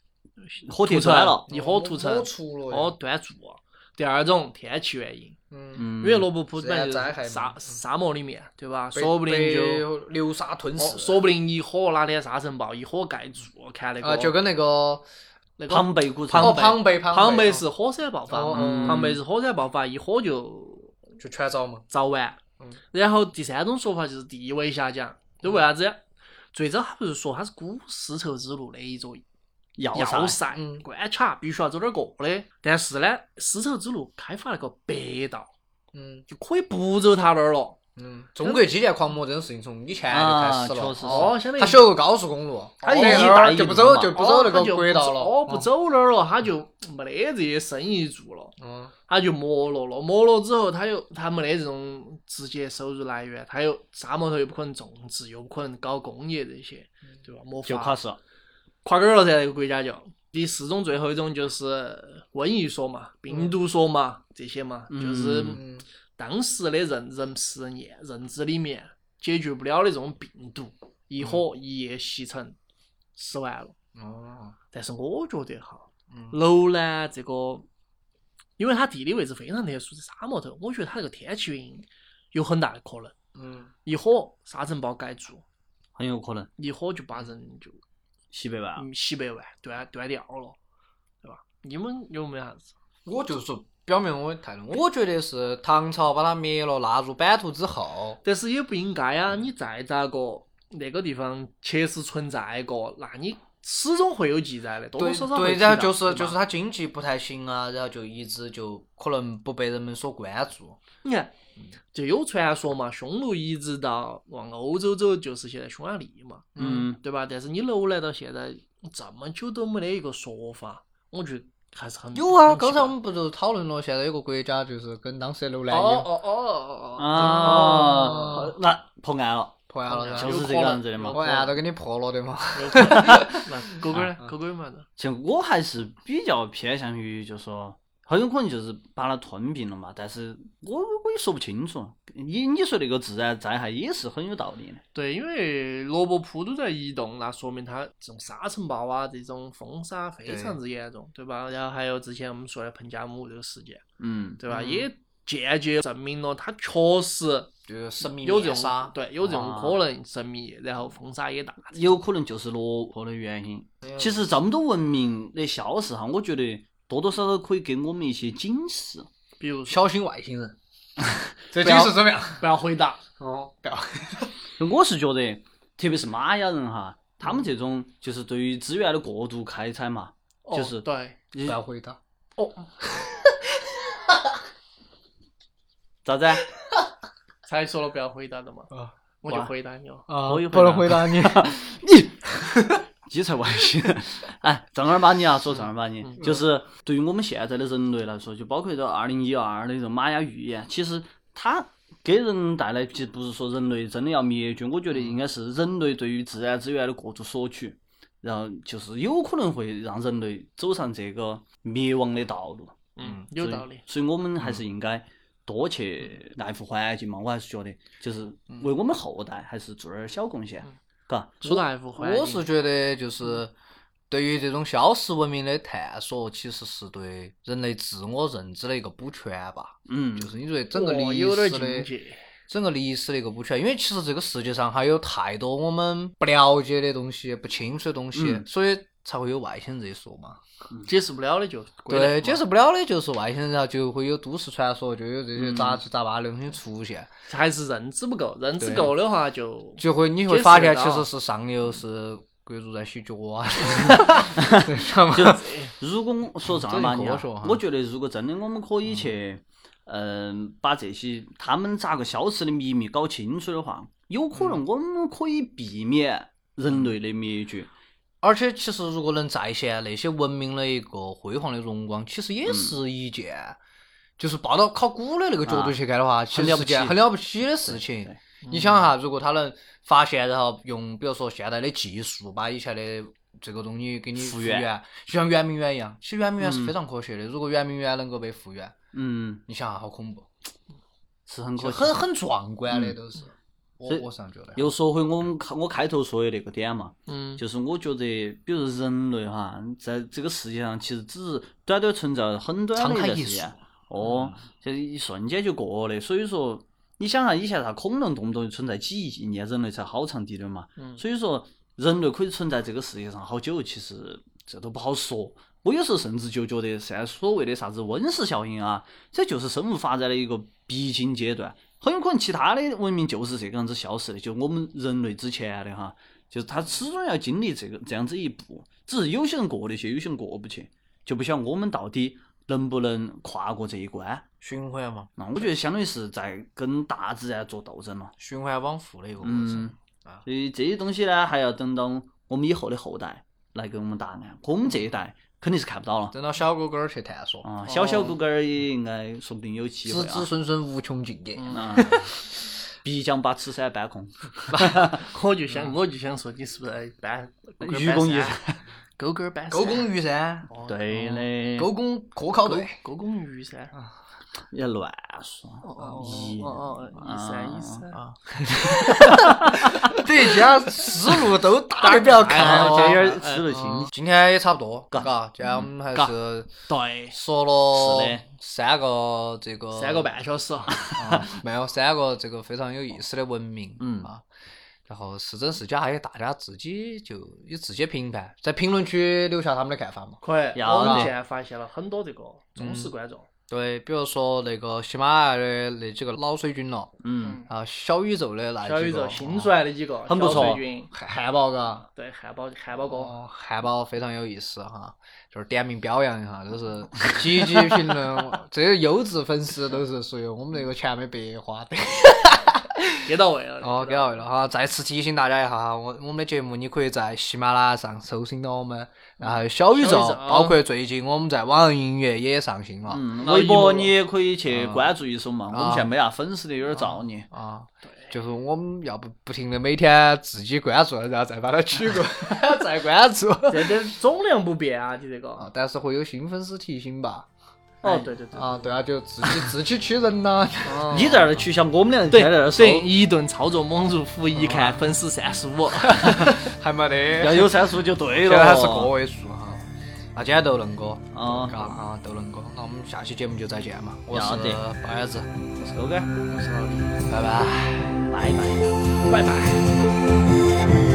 火铁屠出来了城，一伙屠城我出了呀哦，断柱。第二种天气原因，嗯，嗯，因为罗布泊自本然来就灾害是嘛沙嗯沙漠里面，对吧？被说不定被就流沙吞哦噬，说不定一火哪天沙尘暴一火盖住，看那啊，个就跟那个那个庞贝古城，哦贝庞贝庞庞贝贝是火山爆发，哦嗯庞贝是火山爆发，一火就就全遭嘛。早晚嗯。然后第三种说法就是地位下降，就为啥子呀？最早他不是说他是古丝绸之路的一座要要塞，塞嗯关卡，必须要走点过的。但是呢，丝绸之路开发了个白道，嗯就可以不走他那儿了。嗯，中国基建狂魔这种事情从以前就开啊，始确了。实是。哦，相当于他修个高速公路，他哦一那一会带儿一就路不走嘛就不哦走那他个就轨不道走了。嗯哦，不走那儿了，他就没得这些生意做了。嗯。他就没落了，没落之后，他又他没得这种直接收入来源，他又沙漠头又不可能种植，又不可能搞工业这些，嗯对吧？没就卡法是垮根儿了噻，这个国家就。第四种，最后一种就是瘟疫说嘛，病毒说嘛，这些嘛，嗯就是嗯当时的人人实验认知里面解决不了的这种病毒，一火一夜熄成，死完了。哦，但是我觉得哈，嗯，楼呢，这个因为它地理位置非常特殊，是沙漠头，我觉得它这个天气原因有很大的可能，嗯，一火沙尘暴盖住，很有可能一火就把人就西北吧。嗯西北外断断掉了，对吧？你们有没有啥子？我就说表明我的态度，我觉得是唐朝把它灭了，纳入版图之后，但是也不应该啊，你再咋个那个地方确实存在过，那你始终会有记载的，多多对少少对，会然后提到就是对就吧是它经济不太行啊，然后就一直就可能不被人们所关注。你看，就有传说嘛，匈奴一直到往欧洲走，就是现在匈牙利嘛，嗯，对吧？但是你楼兰到现在这么久都没得一个说法，我觉得还是很有啊，很奇怪刚才我们不就讨论了，现在有个国家就是跟当时的楼哦兰有哦哦哦哦啊哦，那破案了，破案了噻就，是这个样子的嘛破案都给你破了的嘛。有可能那狗狗呢？狗狗有嘛子？像我还是比较偏向于就说。很有可能就是把它吞并了嘛，但是我我也说不清楚。你你说那个自然灾害也是很有道理的。对，因为罗布泊都在移动，那说明它这种沙尘暴啊，这种风沙非常之严重，对吧？然后还有之前我们说的彭加木这个事件，嗯，对吧？嗯也间接证明了它确实就是神秘有这面种纱，对，有这种啊可能神秘，然后风沙也大。有可能就是落魄的原因。嗯其实这么多文明的消逝哈，我觉得多多少少可以给我们一些警示。比如说小心外星 人，这不要解释怎么样？不要回答，哦，不要，我是觉得，特别是玛雅人哈，他们这种就是对于资源的过度开采嘛，哦就是对，不要回 答。咋 子？才说了不要回答的嘛，啊我就哇回答你哦。啊我有不能回回答你。你 鸡才外星人！ 哎，正儿八经啊，说正儿八经，嗯就是对于我们现在的人类来说，就包括这二零一二的这种玛雅预言，其实它给人带来，其实不是说人类真的要灭绝，我觉嗯得应该是人类对于自然资源的过度索取，然后就是有可能会让人类走上这个灭亡的道路。嗯嗯，有所以道理。所以我们还是应该多去嗯爱护环境嘛。我还是觉得，就是为我们后代还是做点儿小贡献，嗯嘎、说到爱护环 境，我是觉得就是对于这种消失文明的探索，其实是对人类自我认知的一个补全吧。嗯，就是你对整个哦历有点史境的界。整个历史的一个补全，因为其实这个世界上还有太多我们不了解的东西、不清楚的东西，嗯所以才会有外星人这一说嘛。解释不了的就归类对，解嘛释不了的就是外星人，然后就会有都市传说，就有这些嗯杂七杂八的东西出现，还是认知不够，认知对够的话就就会你解会释发得现其到实是上游是贵族在洗脚 啊， 知道吗？如果我说正儿八经这啊你可说嗯哈，我觉得如果真的我们可以去，嗯、把这些他们咋个消失的秘密搞清楚的话，有可嗯能我们可以避免人类的灭绝。而且，其实如果能再现那些文明的一个辉煌的荣光，其实也嗯是一件，就是报到考古的那个角度去看的话，其实啊是了不件起很了不起的事情对。嗯你想哈，如果他能发现，然后用比如说现代的技术把以前的这个东西给你复复原原，就像圆明园一样，其实圆明园是嗯非常科学的。如果圆明园能够被复原，嗯，你想哈，好恐怖，是很就可惜。很很壮观的都是。我所以我是这样觉得。又说回我们开我开头说的那个点嘛，嗯，就是我觉得，比如人类哈，在这个世界上其实只是短短存在很短的一沧海段一时粟间，哦，就是一瞬间就过了。所以说，你想下以前啥恐龙动不动就存在几亿年，人类才好长滴的嘛。嗯所以说，人类可以存在这个世界上好久，其实这都不好说。我有时候甚至就觉得，现在所谓的啥子温室效应啊，这就是生物发展的一个必经阶段。很有可能其他的文明就是这个样子消失的，就我们人类之前的哈，就是它始终要经历这个这样子一步，只是有些人过得去，有些人过不去，就不晓得我们到底能不能跨过这一关。循环嘛，那我觉得相当于是在跟大自然做斗争了。循环往复的一个过程嗯。，所以这些东西呢，还要等到我们以后的后代来给我们答案。我们这一代肯定是看不到了等到小哥哥儿去探索。啊，小小哥哥儿也应该说不定有机子会子啊，孙孙无穷尽也。啊， 必将把此山搬空。我就想我就想说你是不哎是搬愚公移山，勾勾搬勾公玉山，哦对嘞，勾公科考 队，勾公鱼噻。也乱说哦哦，一哦哦，一三一三啊这一家思路 都打得比较开哎哦。这有点吃不清嗯。今天也差不多，嘎，今天我们还嘎是对，说是的了三个这个三个半小 时，啊，没有三个这个非常有意思的文明，嗯啊。然后是真是假，还有大家自己就你自己评判，在评论区留下他们的看法嘛。可以。要我们的现在发现了很多这个忠实观众，对，比如说那个喜马拉雅的那几个老水军了，嗯，啊，小宇宙的那啊几个小宇宙新出来的几个，很不错小水军汉汉堡嘎，对，汉堡汉堡哥，哦，汉堡非常有意思哈，就是点名表扬一下，都是积极评论， 这些优质粉丝都是属于我们这个钱没白花的。给到位了。哦，给到位了哈，再次提醒大家一下哈，我我们的节目你可以在喜马拉雅上搜寻到我们，然后小宇宙小宇宙，包括最近我们在网易音乐也上新了。嗯，那微博一模你也可以去关注一手嘛，我们啊现在没啥粉丝的，有点造孽。啊，对，就是我们要不不停的每天自己关注，然后再把它取 过，来，再关注。 这点总量不变啊，你这个。啊，但是会有新粉丝提醒吧？哦，对对对。啊，对啊，就自己自己取人 呐。啊哦你在那儿取消，我们俩对，在那儿对，搜，一顿操作猛如虎，一看粉丝三十五，还没 要得，有三数就对 现了。在还是个位数哈。啊，今天豆能哥，啊嘎啊，豆能哥，那我们下期节目就再见嘛。我是要得包儿子，收杆，拜拜。拜拜。